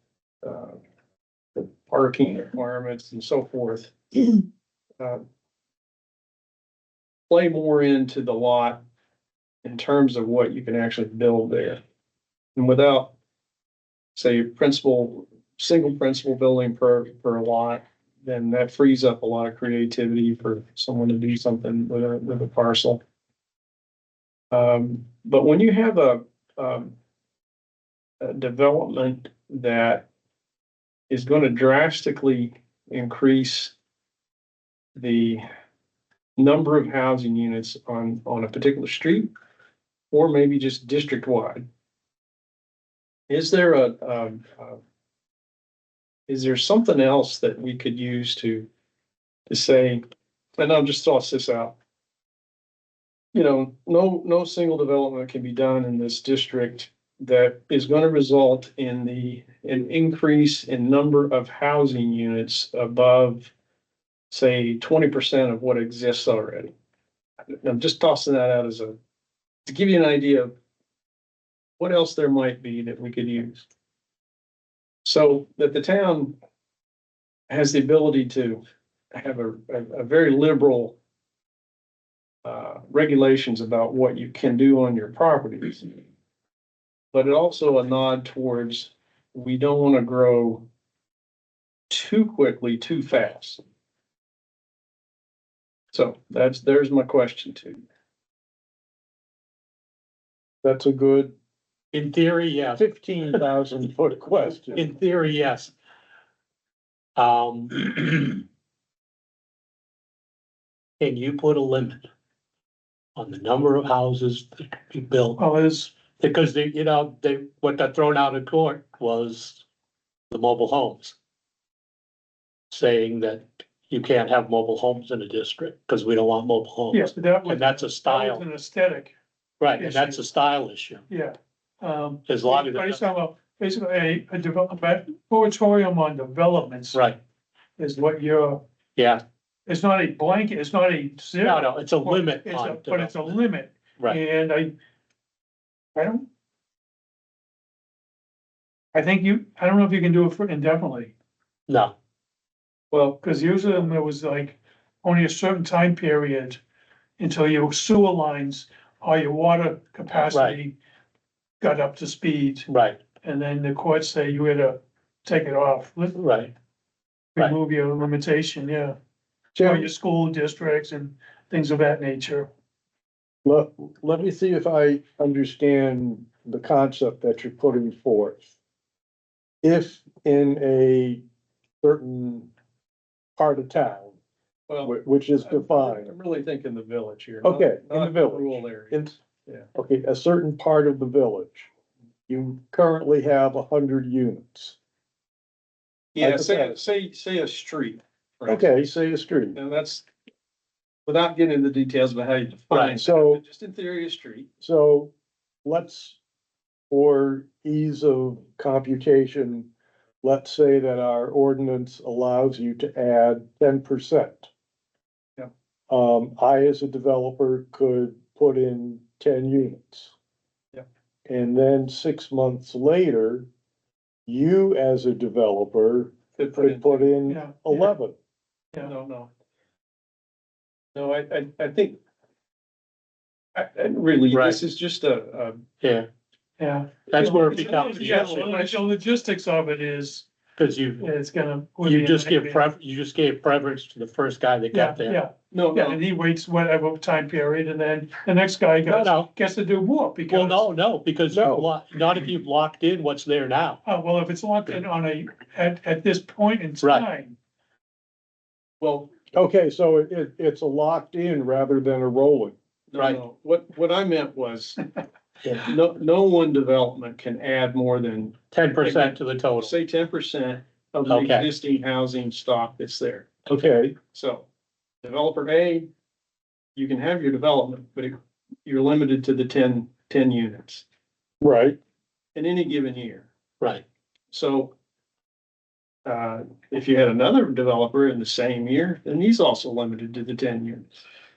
uh, uh, the parking requirements and so forth. uh, Play more into the lot in terms of what you can actually build there. And without, say, principal, single principal building per, per lot, then that frees up a lot of creativity for someone to do something with a, with a parcel. Um, but when you have a, um, a development that is going to drastically increase the number of housing units on, on a particular street, or maybe just district-wide. Is there a, um, uh, is there something else that we could use to, to say, and I'll just toss this out you know, no, no single development can be done in this district that is gonna result in the, an increase in number of housing units above, say, twenty percent of what exists already. I'm just tossing that out as a, to give you an idea of what else there might be that we could use. So that the town has the ability to have a, a, a very liberal uh, regulations about what you can do on your properties. But it also a nod towards, we don't want to grow too quickly, too fast. So that's, there's my question to you. That's a good In theory, yes. fifteen thousand foot question. In theory, yes. Um. Can you put a limit on the number of houses that can be built? Well, is, Because they, you know, they, what got thrown out of court was the mobile homes. Saying that you can't have mobile homes in a district because we don't want mobile homes. Yes, that was, And that that's a was style, an aesthetic, right, and that's a style issue. yeah. Um, There's a lot of, based on, a- basically, a, a development, moratorium on developments right, is what you're, yeah, it's not a blanket, it's not a no, zero. no, it's a limit It's on. a- But it's a development. limit, Right, and I, I don't. I think you, I don't know if you can do it for indefinitely, no, Well, because usually there was like only a certain time period until your sewer lines or your water capacity got up to speed. right. And then the courts say you had to take it off, let- Right, Right. remove your limitation, yeah. Or Jim, your school districts and things of that nature. let, let me see if I understand the concept that you're putting forth. If in a certain part of town, whi- well, which is I'm defined, really thinking the village here. not- Okay, in the not village. Rural area. in, Yeah. okay, a certain part of the village, you currently have a hundred units. Yeah, say, say, say a street. for instance. Okay, say a street. Now that's, without getting into the details about how you define. Right, it, so- but Just in theory, a street. So let's, for ease of computation, let's say that our ordinance allows you to add ten percent. Yep. Um, I as a developer could put in ten units. Yep. And then six months later, you as a developer could put could in- put in Yeah. eleven. No, no. No, I, I, I think. I, I really, Right. this is just a, yeah, Yeah. that's where it It's- becomes an Yeah, the issue, log- the logistics of it is, cause you, it's gonna. you just give pref, you just gave preference to the first guy that Yeah, got there. yeah, no, yeah, no, and he waits whatever time period, and then the next guy No, gets, no, gets to do more, because. well, no, no, because you No. lo- not if you've locked in what's there now, Oh, well, if it's locked in on a, at, at this point in Right. time, well, Okay, so it- it, it's a locked in rather than a rolling. no, Right. no, what, what I meant was, Yeah. no, no one development can add more than, ten percent to the total, say, ten percent of the Okay. existing housing stock that's there. Okay, So, developer A, you can have your development, but it- you're limited to the 10 10 units right. in any given year. right, So uh, if you had another developer in the same year, then he's also limited to the ten units.